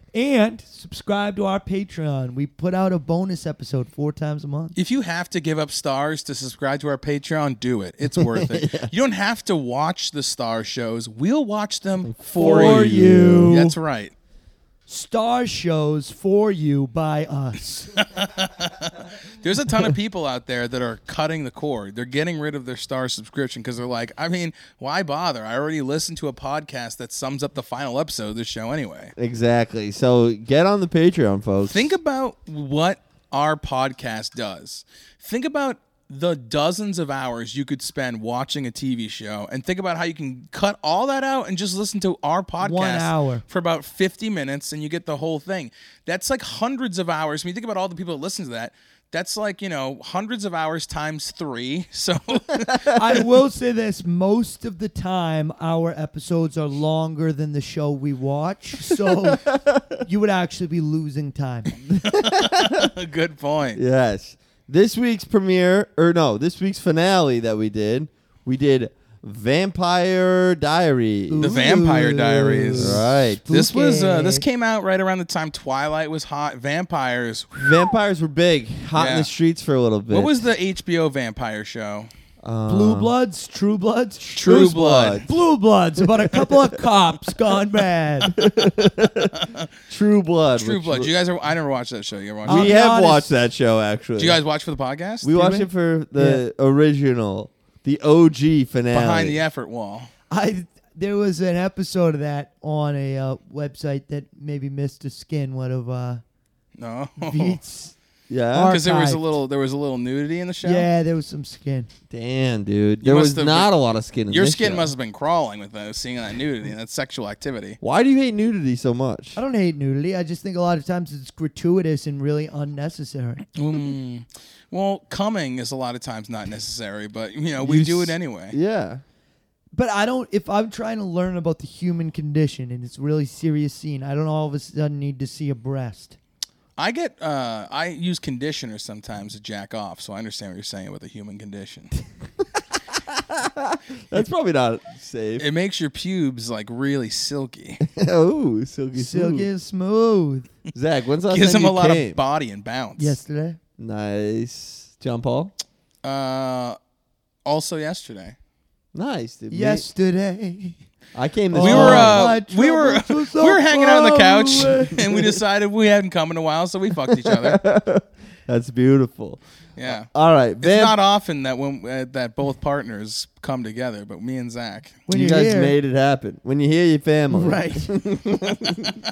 And subscribe to our Patreon. We put out a bonus episode four times a month. If you have to give up stars to subscribe to our Patreon, do it. It's worth it. You don't have to watch the star shows. We'll watch them for, For you. That's right. Star shows for you by us. There's a ton of people out there that are cutting the cord. They're getting rid of their star subscription because they're like, I mean, why bother? I already listened to a podcast that sums up the final episode of this show anyway. exactly. So get on the Patreon, folks. Think about what our podcast does. Think about the dozens of hours you could spend watching a TV show and think about how you can cut all that out and just listen to our podcast hour. for about 50 minutes and you get the whole thing. That's like hundreds of hours. I mean, think about all the people that listen to that. That's like, you know, hundreds of hours times three. So I will say this: most of the time, our episodes are longer than the show we watch, so you would actually be losing time. good point. Yes. This week's premiere, or no, this week's finale that we did, we did Vampire Diary. The Vampire Diaries. Right. This was uh, this Spooky. came out right around the time Twilight was hot. Vampires. Vampires were big, hot in Yeah. the streets for a little bit. What was the HBO vampire show? Blue Bloods, True Bloods, True Bruce Blood. Blue Bloods about a couple of cops gone bad. True Blood? True which Blood. was- You guys are. I never watched that show. You ever watched? I'll we be it? have honest. watched that show actually. Do you guys watch for the podcast? Uh, We watched it for the original, the OG finale. Behind the Effort Wall. I there was an episode of that on a uh, website that maybe Mr. Skin would have uh, No. beats. yeah. Our- Because there was a Archived. little there was a little nudity in the show. Yeah, there was some skin. Damn, dude. There must was have- not a lot of skin in Your this skin show. must have been crawling with that, seeing that nudity and that sexual activity. Why do you hate nudity so much? I don't hate nudity. I just think a lot of times it's gratuitous and really unnecessary. Mm. Well, coming is a lot of times not necessary, but you know we You do s- it anyway. Yeah. But I don't. If I'm trying to learn about the human condition and it's a really serious scene, I don't all of a sudden need to see a breast. I get uh, I use conditioner sometimes to jack off, so I understand what you're saying with the human condition. That's probably not safe. it makes your pubes like really silky. oh, silky Silk smooth. is smooth. Zach, when's the last Gives time them a you lot came? of body and bounce. Yesterday, nice. John Paul? Uh, also yesterday. Nice, dude. Me- yesterday. I came this we Oh, were my uh, we were troubles are so we were hanging out on the far couch away. and we decided we hadn't come in a while, so we fucked each other. That's beautiful. Yeah. All right. It's Vamp- not often that when uh, that both partners come together, but me and Zach. When you you're guys here, made it happen. When you hear your family. right?